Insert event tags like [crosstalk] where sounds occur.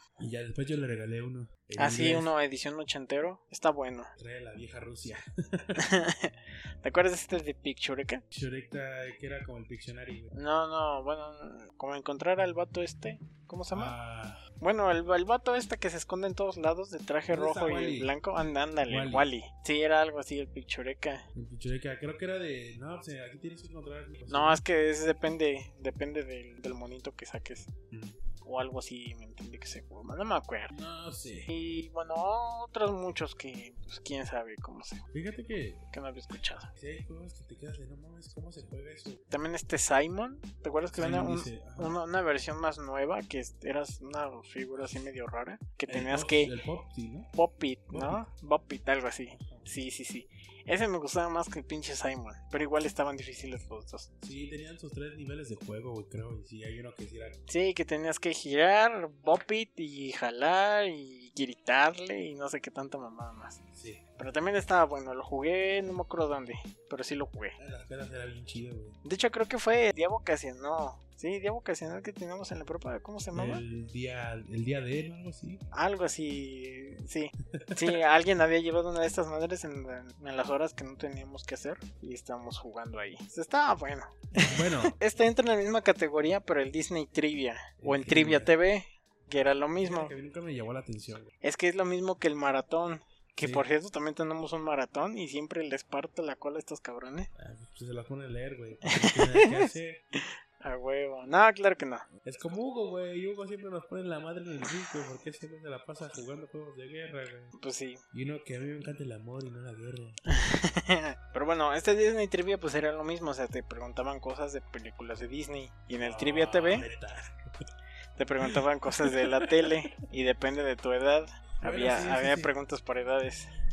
Y ya después yo le regalé uno. El Así, inglés. Ah, uno edición ochentero. Está bueno. Trae la vieja Rusia. ¿Te acuerdas de este de Pictureca? Shurekta, que era como el Pictionary, güey. No, no, bueno, como encontrar al vato este. ¿Cómo se llama? Ah, Bueno, el, el vato este que se esconde en todos lados de traje ¿Dónde está rojo y Wall-E? blanco. Anda, ándale, Wall-E. Wally. Sí, era algo así, el pichureca. el Pictionary, creo que era de. No, o sea, aquí tienes que encontrar. No, es que es, depende, depende del, del monito que saques. Mm. O algo así, me entendí que se forma. No me acuerdo. No sé. Y bueno, otros muchos que, pues quién sabe cómo se, Fíjate que que no había escuchado. si hay juegos que te quedas de no mames, ¿cómo se juega eso? También este Simon, ¿te acuerdas que venía Simon un- dice, ajá. una, una versión más nueva que es- eras una figura así medio rara? Que El tenías pop- que. El pop, sí, ¿no? Bopit, ¿no? Bopit, algo así. Sí, sí, sí. Ese me gustaba más que el pinche Simon. Pero igual estaban difíciles los dos. Sí, tenían sus tres niveles de juego, güey, creo. Y sí, hay uno que sí era. Sí, que tenías que girar, bop it y jalar y gritarle y no sé qué tanta mamada más. Sí. Pero también estaba bueno, lo jugué, no me acuerdo dónde, pero sí lo jugué. Ah, Las pedas era bien chido, güey. De hecho, creo que fue Día Vocacional. Sí, Día Vocacional que teníamos en la prepa, ¿cómo se llamaba? El día, el día de él o algo [laughs] así. Algo así, sí. Sí, alguien había llevado una de estas madres en, la- en las horas que no teníamos que hacer y estábamos jugando ahí. Se estaba bueno. Bueno, Este entra en la misma categoría, pero el Disney Trivia o el Trivia TV, que era lo mismo. que a mí nunca me llamó la atención. güey. Es que es lo mismo que el maratón. Que Sí. por cierto también tenemos un maratón y siempre les parto la cola a estos cabrones. Ah, pues se las pone a leer, güey. ¿Qué hace? A huevo. No, claro que no. Es como Hugo, güey. Hugo siempre nos pone la madre en el disco porque siempre se la pasa jugando juegos de guerra, güey. Pues sí. [laughs] Y uno que a mí me encanta el amor y no la guerra. Pero bueno, este Disney Trivia pues era lo mismo. O sea, te preguntaban cosas de películas de Disney. Y en el Trivia Ah, TV neta. [laughs] te preguntaban cosas de la tele. Y depende de tu edad. Bueno, había sí, sí, había sí. preguntas por edades.